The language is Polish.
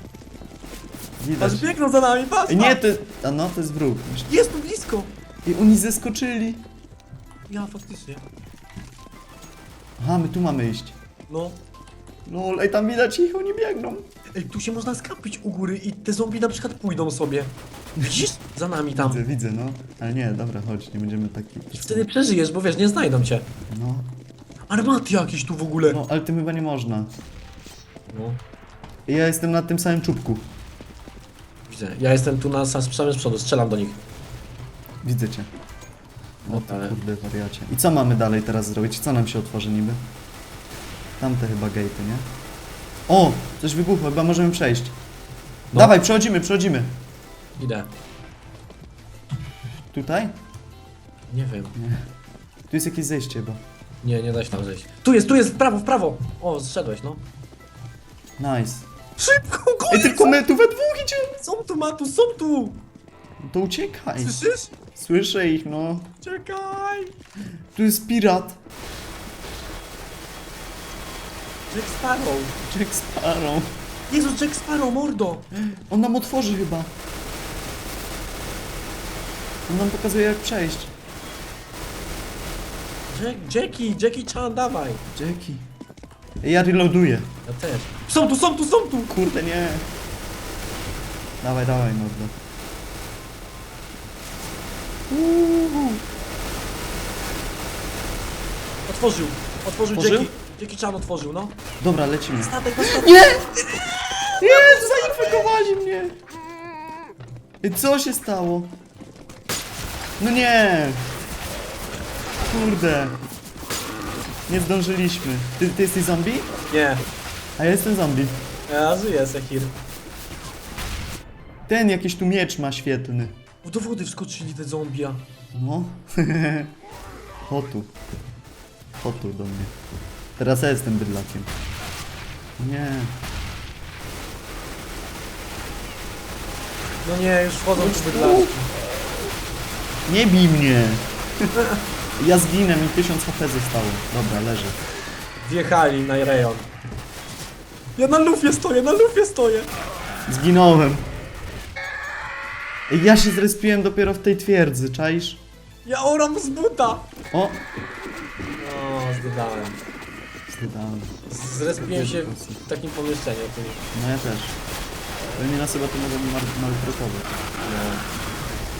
Widać. Patrz, biegną za nami, patrz! Ej, nie, patrz. ty... A no, to jest wróg. Jest tu blisko! I oni zeskoczyli. Ja, faktycznie. Aha, my tu mamy iść. No. Lol, ej, tam widać ich, oni biegną. Ej, tu się można skapić u góry i te zombie na przykład pójdą sobie. Widzisz? Za nami tam. Widzę, widzę, no. Ale nie, dobra, chodź, nie będziemy taki... Wtedy przeżyjesz, bo wiesz, nie znajdą cię. No, Armaty jakieś tu w ogóle. no, ale tym chyba nie można. No. Ja jestem na tym samym czubku. Widzę. Ja jestem tu na sam samym z przodu, strzelam do nich. Widzę cię. O ty Ale- kurde wariacie. I co mamy dalej teraz zrobić? Co nam się otworzy niby? Tamte chyba gatey, nie? O! Coś wybuchło, chyba możemy przejść. No. Dawaj, przechodzimy, przechodzimy. Idę. Tutaj? Nie wiem. Tu jest jakieś zejście chyba. Nie, nie da się tam zejść. Tu jest, tu jest, w prawo, w prawo! O, zszedłeś, no. Nice. Szybko, Ej, koniec! tylko my tu we dwóch idziemy! Są tu, Matu, są tu! To uciekaj. Słyszysz? Słyszę ich, no. Czekaj! Tu jest pirat. Jack Sparrow! Jack Sparrow. Jezus, Jack Sparrow, mordo! On nam otworzy chyba. On nam pokazuje jak przejść. Jack, Jackie, Jackie Chan, dawaj. Jackie. Ja reloaduję. Ja też. Są tu, są tu, są tu! Kurde, nie. Dawaj, dawaj, mordo. Uuu. Otworzył, otworzył Otworzył? Jackie. Jackie Chan otworzył, no. Dobra, lecimy. Statek na statek. Nie! Nie, zainfekowali mnie! I co się stało? No nie! Kurde. Nie zdążyliśmy. Ty, ty jesteś zombie? Nie, A ja jestem zombie. ja żyję, Sekir. Ten jakiś tu miecz ma świetlny. Do wody wskoczyli te zombia. No. Chodź tu. Chodź tu do mnie. Teraz ja jestem bydlakiem. Nie. No nie, już wchodzą tu bydlaczki. Nie bij mnie. Ja zginę, mi 1000 HP zostało. Dobra, leżę. Wjechali na rejon. Ja na lufie stoję, na lufie stoję. Zginąłem. Ej, Ja się zrespiłem dopiero w tej twierdzy, czaisz? Ja oram z buta. O! No, zdydałem. Zdydałem. Zrespiłem się w takim pomieszczeniu. Tu. No ja też. Pewnie nas chyba to mogą mal- maltretować.